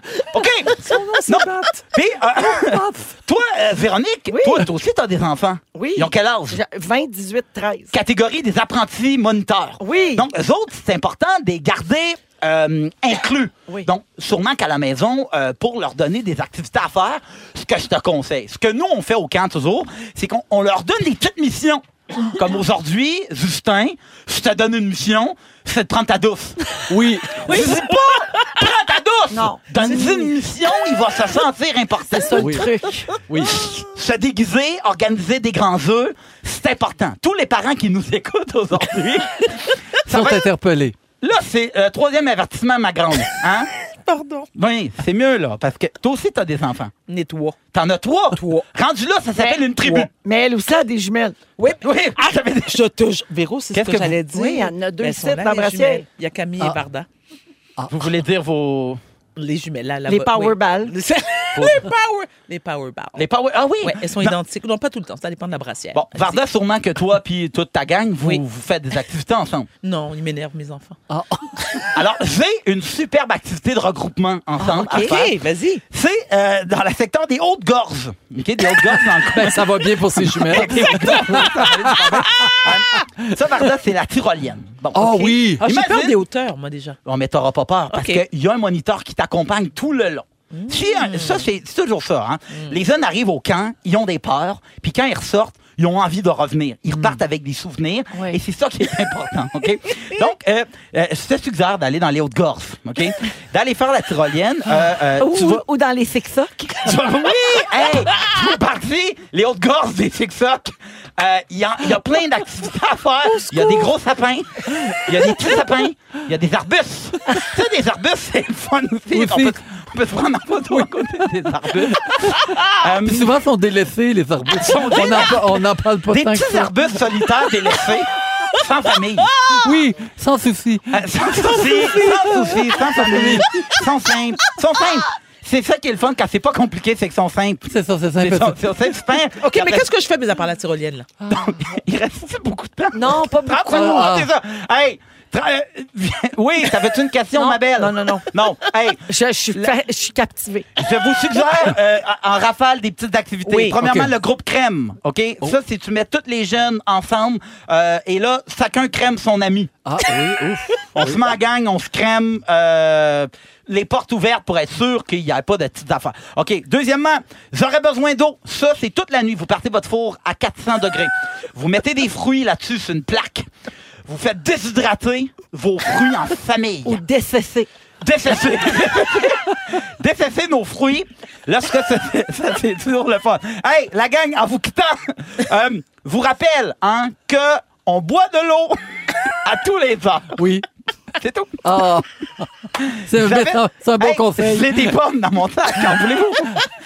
OK. Non. Puis, euh, Ah, toi, euh, Véronique, toi, toi aussi, t'as des enfants. Oui. Ils ont quel âge? 20, 18, 13. catégorie des apprentis moniteurs. Oui. Donc, eux autres, c'est important de les garder euh, inclus. Oui. Donc, sûrement qu'à la maison, euh, pour leur donner des activités à faire, ce que je te conseille, ce que nous, on fait au camp toujours, c'est qu'on on leur donne des petites missions. Comme aujourd'hui, Justin, je te donne une mission, c'est de prendre ta douce. Oui. Oui. dis pas, prends ta douce! Non. Donne-lui une mission, il va se sentir important. C'est ça le Oui. truc. Oui. Se déguiser, organiser des grands œufs, c'est important. Tous les parents qui nous écoutent aujourd'hui, ça Sont va être- interpellés. Là, c'est euh, troisième avertissement, ma grande. Hein? Pardon. Oui, c'est mieux, là, parce que toi aussi, t'as des enfants. Nettoie. T'en as trois. Ben, Rendu là, ça s'appelle une tribu. Mais elle aussi a des jumelles. Oui, oui. ça veut dire- Je touche. Véro, c'est ce Qu'est-ce que, que Ah. j'allais vous- dire. Oui, il y en a deux Mais elles sont sites là, dans les Brassière. jumelles. Il y a Camille et Barda. Vous voulez dire vos... Les jumelles, là. là Les oui. Powerball. Les les power. Les powerballs. Les power... Ah oui. Ouais, elles sont Dans- identiques. Non, pas tout le temps. Ça dépend de la brassière. Bon, Varda, sûrement que toi puis toute ta gang, vous, Oui. vous faites des activités ensemble. Non, ils m'énervent, mes enfants. Alors, j'ai une superbe activité de regroupement ensemble à faire. Ah, OK, vas-y. C'est euh, dans le secteur des hautes gorges. OK, des hautes gorges dans le coin. Ben, ça va bien pour ces jumelles. Ça, Varda, c'est la tyrolienne. Bon, Ah OK. oui. Ah, j'ai Imagine- peur des hauteurs, moi, déjà. Bon, mais t'auras pas peur parce OK. qu'il y a un moniteur qui t'accompagne tout le long. Si un- ça, c'est c'est toujours ça. hein. Les jeunes arrivent au camp, ils ont des peurs, puis quand ils ressortent, ils ont envie de revenir. Ils repartent avec des souvenirs, Ouais. et c'est ça qui est important. ok Donc, euh, euh, je te suggère d'aller dans les Hautes-Gorges, ok d'aller faire la tyrolienne. euh, euh, Ou, tu vas- ou dans les six socks. tu vas- oui! Hey! Tu veux partie, les hautes gorges des TikTok. Euh, Il y, a- il y a plein d'activités à faire. Il y a des gros sapins. Il y a des petits sapins. Il y a des arbustes. Tu sais, des arbustes, c'est le fun aussi. Aussi. On peut, on peut se prendre en photo à côté des arbustes. Euh, Puis souvent, ils sont délaissés, les arbustes. On n'en pa- on n'en parle pas des tant que petits ça. arbustes solitaires délaissés. Sans famille. Oui, sans souci. Euh, sans souci. Sans souci. Sans famille. Sans simple. Sans simple. C'est ça qui est le fun quand c'est pas compliqué, c'est que sont simples. C'est ça, c'est C'est simple. sont- c'est super. OK, mais qu'est-ce que je fais, mais à part la tyrolienne, là? Il reste beaucoup de temps. Non, pas beaucoup. Ah, c'est Ah. ça. Hey, tra- euh, oui, t'avais-tu une question, Non, ma belle? non, non, non. Non, hey, Je, je suis, fa- je suis captivée. je vous suggère euh, en rafale des petites activités. Oui, Premièrement, ok. le groupe crème, OK? Ça, c'est tu mets tous les jeunes ensemble euh, et là, chacun crème son ami. Ah oui, ouf. On se met en gang, on se crème, euh, les portes ouvertes pour être sûr qu'il n'y a pas de petites affaires. OK. Deuxièmement, j'aurais besoin d'eau. Ça, c'est toute la nuit. Vous partez votre four à 400 degrés. Vous mettez des fruits là-dessus sur une plaque. Vous faites déshydrater vos fruits en famille. Ou DCC. Défesser. Défesser nos fruits. Lorsque c'est- ça, c'est toujours le fun. Hey, la gang, en vous quittant, euh, vous rappelle hein, que on boit de l'eau à tous les ans. Oui. C'est tout. Ah. C'est J'avais- mais ça- c'est un bon Hey, conseil. J'ai des pommes dans mon sac, en voulez-vous? Oh